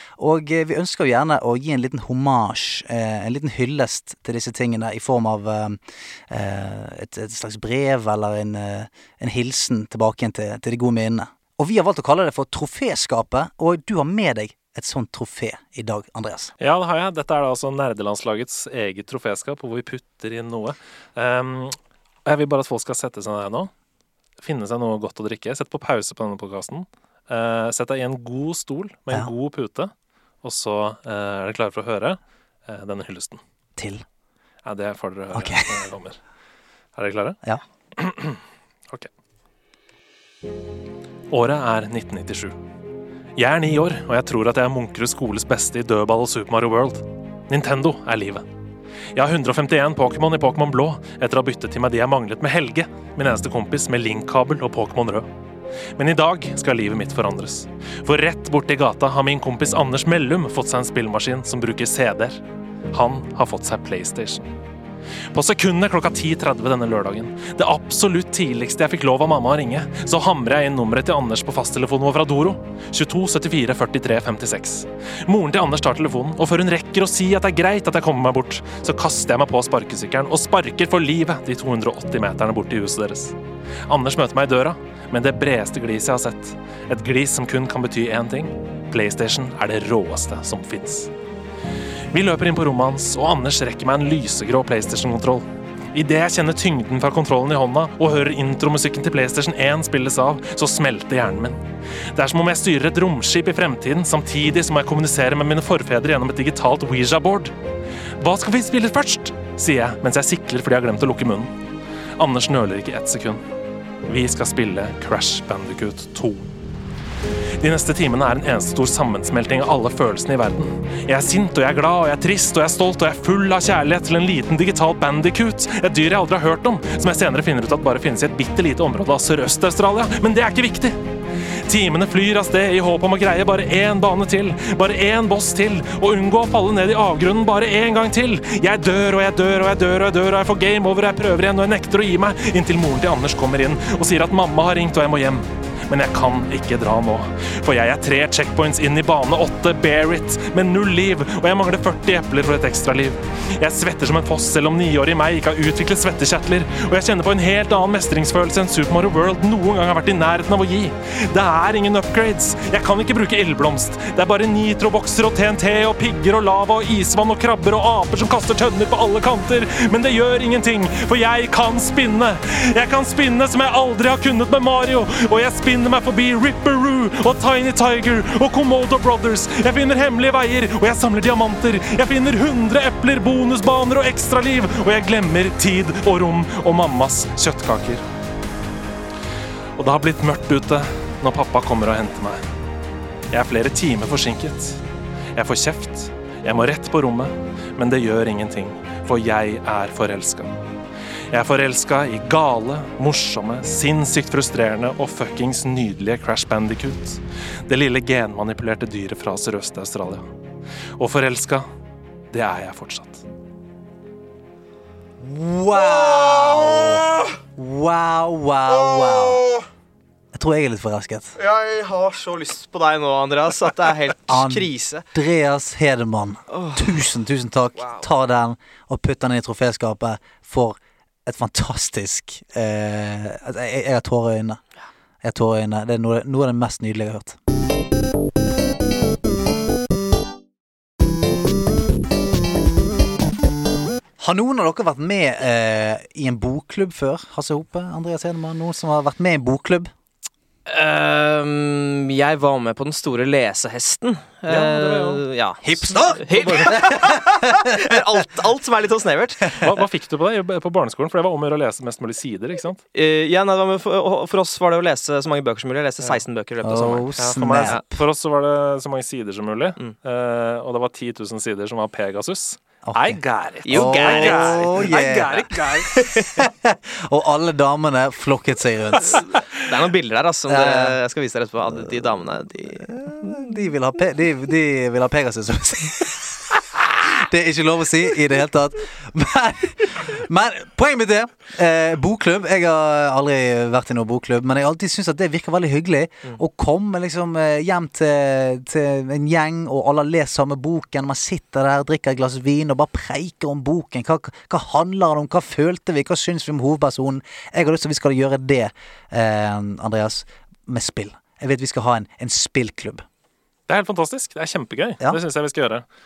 Og eh, vi ønsker jo gjerne å gi en liten hommage, eh, en liten hyllest til disse tingene i form av eh, eh, et, et slags brev eller en, eh, en hilsen tilbake igjen til, til de gode minnene. Og vi har valgt å kalle det for Troféskapet, og du har med deg et sånt trofé i dag, Andreas. Ja, det har jeg. Dette er da altså nerdelandslagets eget troféskap, hvor vi putter inn noe. Ehm, og jeg vil bare at folk skal sette seg ned nå, finne seg noe godt å drikke, sette på pause på denne podkasten, sett deg i en god stol med en Ja. god pute, og så eh, er dere klare for å høre eh, denne hyllesten. Til Ja, det får dere høre Ok. når jeg kommer. Er dere klare? Ja. ok. Året er 1997. Jeg er ni år, og jeg tror at jeg er Munkerud skoles beste i dødball og Super Mario World. Nintendo er livet. Jeg har 151 Pokémon i Pokémon blå, etter å ha byttet til meg de jeg manglet med Helge, min eneste kompis med Link-kabel og Pokémon rød. Men i dag skal livet mitt forandres. For rett borti gata har min kompis Anders Mellum fått seg en spillmaskin som bruker CD-er. Han har fått seg PlayStation. På sekundet klokka 10.30 denne lørdagen, det absolutt tidligste jeg fikk lov av mamma å ringe, så hamrer jeg inn nummeret til Anders på fasttelefonen vår fra Doro. 22 74 43 56. Moren til Anders tar telefonen, og før hun rekker å si at det er greit at jeg kommer meg bort, så kaster jeg meg på sparkesykkelen og sparker for livet de 280 meterne bort til huset deres. Anders møter meg i døra, men det bredeste gliset jeg har sett. Et glis som kun kan bety én ting. PlayStation er det råeste som fins. Vi løper inn på rommet hans, og Anders rekker meg en lysegrå PlayStation-kontroll. Idet jeg kjenner tyngden fra kontrollen i hånda og hører intromusikken til PlayStation 1 spilles av, så smelter hjernen min. Det er som om jeg styrer et romskip i fremtiden, samtidig som jeg kommuniserer med mine forfedre gjennom et digitalt Ouija-board. Hva skal vi spille først? sier jeg mens jeg sikler fordi jeg har glemt å lukke munnen. Anders nøler ikke ett sekund. Vi skal spille Crash Bandicoot 2. De neste timene er en eneste stor sammensmelting av alle følelsene i verden. Jeg er sint, og jeg er glad, og jeg er trist, og jeg er stolt, og jeg er full av kjærlighet til en liten digital bandicoot, et dyr jeg aldri har hørt om, som jeg senere finner ut at bare finnes i et bitte lite område av Sørøst-Australia, men det er ikke viktig. Timene flyr av sted i håp om å greie bare én bane til, bare én boss til, og unngå å falle ned i avgrunnen bare én gang til. Jeg dør og jeg dør og jeg dør og jeg dør, og jeg får game over og jeg prøver igjen og jeg nekter å gi meg, inntil moren til Anders kommer inn og sier at mamma har ringt og jeg må hjem. Men jeg kan ikke dra nå, for jeg er tre checkpoints inn i bane åtte, bear it, med null liv, og jeg mangler 40 epler for et ekstraliv. Jeg svetter som en foss, selv om niårige meg ikke har utviklet svettekjertler, og jeg kjenner på en helt annen mestringsfølelse enn Super Mario World noen gang har vært i nærheten av å gi. Det er ingen upgrades, jeg kan ikke bruke ildblomst, det er bare nitrobokser og TNT og pigger og lava og isvann og krabber og aper som kaster tønner på alle kanter, men det gjør ingenting, for jeg kan spinne. Jeg kan spinne som jeg aldri har kunnet med Mario, og jeg spinner meg forbi Ripperoo og Tiny Tiger og Komodo Brothers. Jeg finner hemmelige veier, og jeg samler diamanter. Jeg finner 100 epler, bonusbaner og ekstraliv, og jeg glemmer tid og rom og mammas kjøttkaker. Og det har blitt mørkt ute når pappa kommer og henter meg. Jeg er flere timer forsinket. Jeg får kjeft. Jeg må rett på rommet. Men det gjør ingenting, for jeg er forelska. Jeg er forelska i gale, morsomme, sinnssykt frustrerende og fuckings nydelige Crash Bandicoot. Det lille genmanipulerte dyret fra Sørøst-Australia. Og forelska, det er jeg fortsatt. Wow! Wow, wow, wow. Jeg tror jeg er litt forelsket. Jeg har så lyst på deg nå, Andreas, at det er An- helt krise. Andreas Hedemann, tusen, tusen takk. Ta den og putt den inn i troféskapet for et fantastisk eh, at jeg, jeg har tårer i øynene. Jeg har tårer i øynene. Det er noe, noe av det mest nydelige jeg har hørt. Har noen av dere vært med eh, i en bokklubb før? Hasse Hope, Andreas Hedemann? Noen som har vært med i en bokklubb? Ehm, jeg var med på Den store lesehesten. Ja, det var jeg Eh, ja. Hipster! Hip- alt, alt som er litt sånn snevert. Hva, hva fikk du på det på barneskolen? For det var om å gjøre å lese mest mulig sider, ikke sant? Eh, ja, nei, det var med- for, for oss var det å lese så mange bøker som mulig. Jeg leste 16 bøker i løpet av sommeren. Oh, For, meg, snap. for oss så var det så mange sider som mulig, Mm. eh, og det var 10 000 sider som var Pegasus. Ok. I got it. You got it. Oh, I got yeah. it, guys. Og alle damene flokket seg rundt. Det er noen bilder der altså, som Ja, ja. dere- jeg skal vise dere etterpå. Ja, De, de damene de, De vil ha, pe de, de vil ha Pegasus, som vi sier. Det er ikke lov å si i det hele tatt. Men, men poenget mitt er eh, bokklubb. Jeg har aldri vært i noen bokklubb, men jeg har alltid syntes at det virker veldig hyggelig å komme liksom, eh, hjem til, til en gjeng, og alle har lest samme boken. Man sitter der, drikker et glass vin og bare preiker om boken. Hva, hva handler den om? Hva følte vi? Hva syns vi om hovedpersonen? Jeg har lyst til at vi skal gjøre det, eh, Andreas, med spill. Jeg vet vi skal ha en, en spillklubb. Det er helt fantastisk. Det er kjempegøy. Ja. Det syns jeg vi skal gjøre.